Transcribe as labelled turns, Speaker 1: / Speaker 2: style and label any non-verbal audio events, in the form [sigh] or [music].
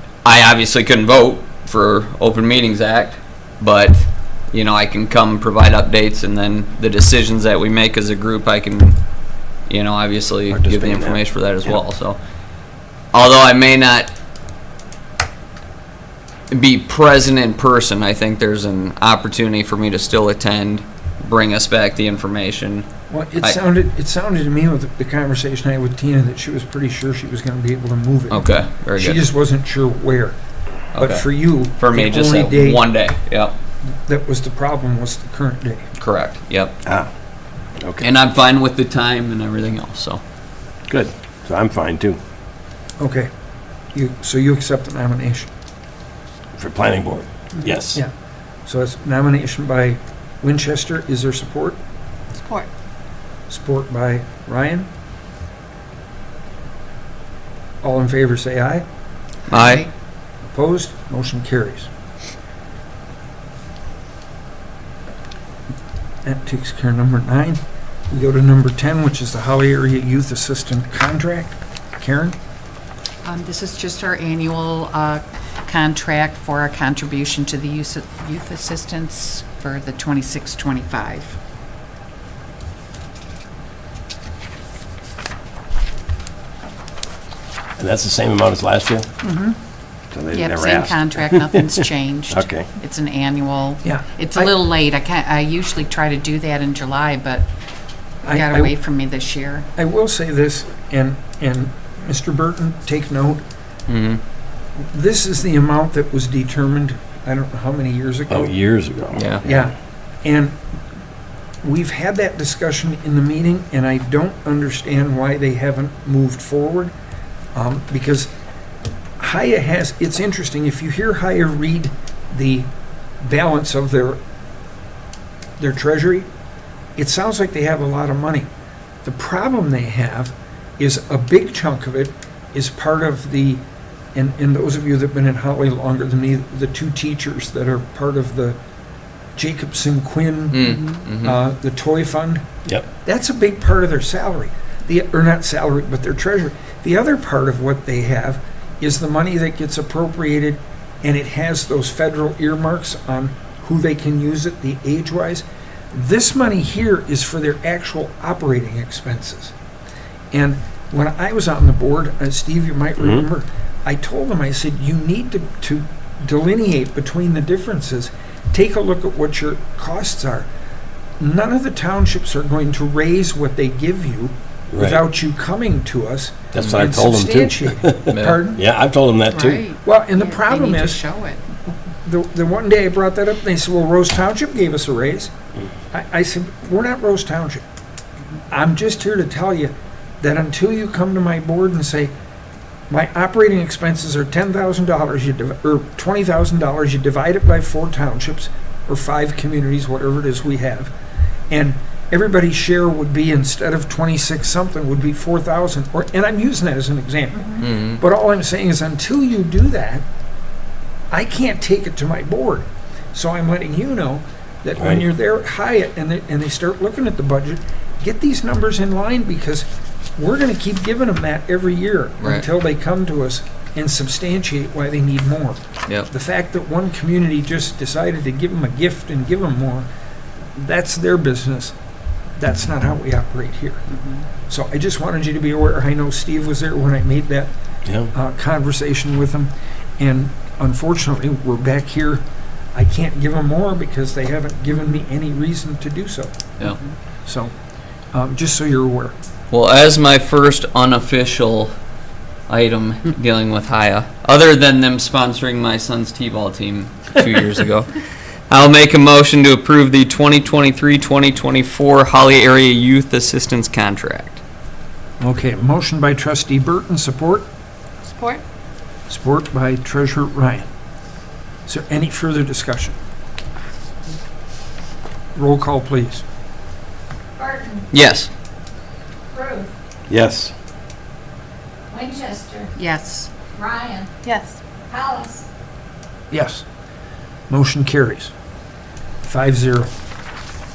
Speaker 1: I obviously couldn't vote for Open Meetings Act, but, you know, I can come provide updates and then the decisions that we make as a group, I can, you know, obviously give
Speaker 2: Participate
Speaker 1: the
Speaker 2: in that.
Speaker 1: information for that as
Speaker 2: Yeah.
Speaker 1: well, so. Although I may not be present in person, I think there's an opportunity for me to still attend, bring us back the information.
Speaker 3: Well, it
Speaker 1: I-
Speaker 3: sounded, it sounded to me with the conversation I had with Tina that she was pretty sure she was gonna be able to move it.
Speaker 1: Okay, very
Speaker 3: She
Speaker 1: good.
Speaker 3: just wasn't sure where. But
Speaker 1: Okay.
Speaker 3: for you,
Speaker 1: For me,
Speaker 3: the
Speaker 1: just
Speaker 3: only
Speaker 1: that
Speaker 3: day
Speaker 1: one day, yep.
Speaker 3: that was the problem was the current day.
Speaker 1: Correct. Yep.
Speaker 2: Ah, okay,
Speaker 1: And I'm fine with the time and everything else. So
Speaker 2: good. So I'm fine too,
Speaker 3: Okay. You, so you accept the nomination.
Speaker 2: for planning board. Yes.
Speaker 3: Yeah. So it's nomination by Winchester. Is there support?
Speaker 4: Support.
Speaker 3: Support by Ryan. All in favor, say aye.
Speaker 1: I
Speaker 3: Opposed? Motion carries. That takes care of number nine. We go to number 10, which is the Holly Area Youth Assistant Contract. Karen?
Speaker 4: Um, This is just our annual uh, contract for our contribution to the use of youth assistance for the 26-25.
Speaker 2: And that's the same amount as last year? Mm-hmm. So they
Speaker 4: Yep,
Speaker 2: never
Speaker 4: same
Speaker 2: asked? [laughs]
Speaker 4: contract, nothing's changed.
Speaker 2: Okay.
Speaker 4: It's an annual.
Speaker 3: Yeah.
Speaker 4: It's a
Speaker 3: I-
Speaker 4: little late. I can't, I usually try to do that in July, but
Speaker 3: I-
Speaker 4: it got
Speaker 3: I-
Speaker 4: away from me this year.
Speaker 3: I will say this, and, and Mr. Burton, take note.
Speaker 1: Mhm.
Speaker 3: This is the amount that was determined, I don't know how many years ago.
Speaker 2: Oh, years ago.
Speaker 1: Yeah.
Speaker 3: Yeah, and we've had that discussion in the meeting, and I don't understand why they haven't moved forward. Um, because Haya has, it's interesting, if you hear Haya read the balance of their, their treasury, it sounds like they have a lot of money. The problem they have is a big chunk of it is part of the, and, and those of you that have been in Holly longer than me, the two teachers that are part of the Jacobson Quinn,
Speaker 1: Mm-hmm.
Speaker 3: uh, the toy fund.
Speaker 2: Yep.
Speaker 3: That's a big part of their salary. The, or not salary, but their treasury. The other part of what they have is the money that gets appropriated and it has those federal earmarks on who they can use it, the age wise. This money here is for their actual operating expenses. And when I was on the board, uh, Steve, you might
Speaker 2: Mm-hmm.
Speaker 3: remember, I told them, I said, you need to, to delineate between the differences. Take a look at what your costs are. None of the townships are going to raise what they give you
Speaker 2: Right.
Speaker 3: without you coming to us
Speaker 2: That's what I
Speaker 3: and
Speaker 2: told them too.
Speaker 1: [laughs]
Speaker 3: substantiating. Pardon?
Speaker 2: Yeah, I've told them that too.
Speaker 4: Right.
Speaker 3: Well, and the
Speaker 4: Yeah, they
Speaker 3: problem
Speaker 4: need to
Speaker 3: is,
Speaker 4: show it.
Speaker 3: the, the one day I brought that up, and they said, well, Rose Township gave us a raise.
Speaker 4: Mm.
Speaker 3: I, I said, we're not Rose Township. I'm just here to tell you that until you come to my board and say, my operating expenses are ten thousand dollars, you, div- or twenty thousand dollars, you divide it by four townships, or five communities, whatever it is we have, and everybody's share would be, instead of twenty-six something, would be four thousand, or, and I'm using that as an example.
Speaker 1: hmm
Speaker 3: But all I'm saying is until you do that, I can't take it to my board. So I'm letting you know that when
Speaker 2: Right.
Speaker 3: you're there at Hyatt and they, and they start looking at the budget, get these numbers in line because we're gonna keep giving them that every year
Speaker 1: Right.
Speaker 3: until they come to us and substantiate why they need more.
Speaker 1: Yep.
Speaker 3: The fact that one community just decided to give them a gift and give them more, that's their business. That's not how we operate here.
Speaker 4: Mm-hmm.
Speaker 3: So I just wanted you to be aware. I know Steve was there when I made that
Speaker 2: Yeah,
Speaker 3: uh, conversation with them, and unfortunately, we're back here. I can't give them more because they haven't given me any reason to do so.
Speaker 1: Yeah.
Speaker 3: So, um, just so you're aware.
Speaker 1: Well, as my first unofficial item
Speaker 3: [laughs]
Speaker 1: dealing with Haya, other than them sponsoring my son's t-ball team two years
Speaker 3: [laughs]
Speaker 1: ago, I'll make a motion to approve the 2023-2024 Holly Area Youth Assistance Contract.
Speaker 3: Okay, motion by trustee Burton, support,
Speaker 4: Support?
Speaker 3: support by treasurer Ryan. Is there any further discussion? Roll call, please.
Speaker 5: Barton,
Speaker 1: Yes.
Speaker 5: Ruth,
Speaker 2: yes.
Speaker 5: Winchester,
Speaker 4: Yes.
Speaker 5: Ryan,
Speaker 4: Yes.
Speaker 5: Hollis,
Speaker 3: Yes. Motion carries. Five zero.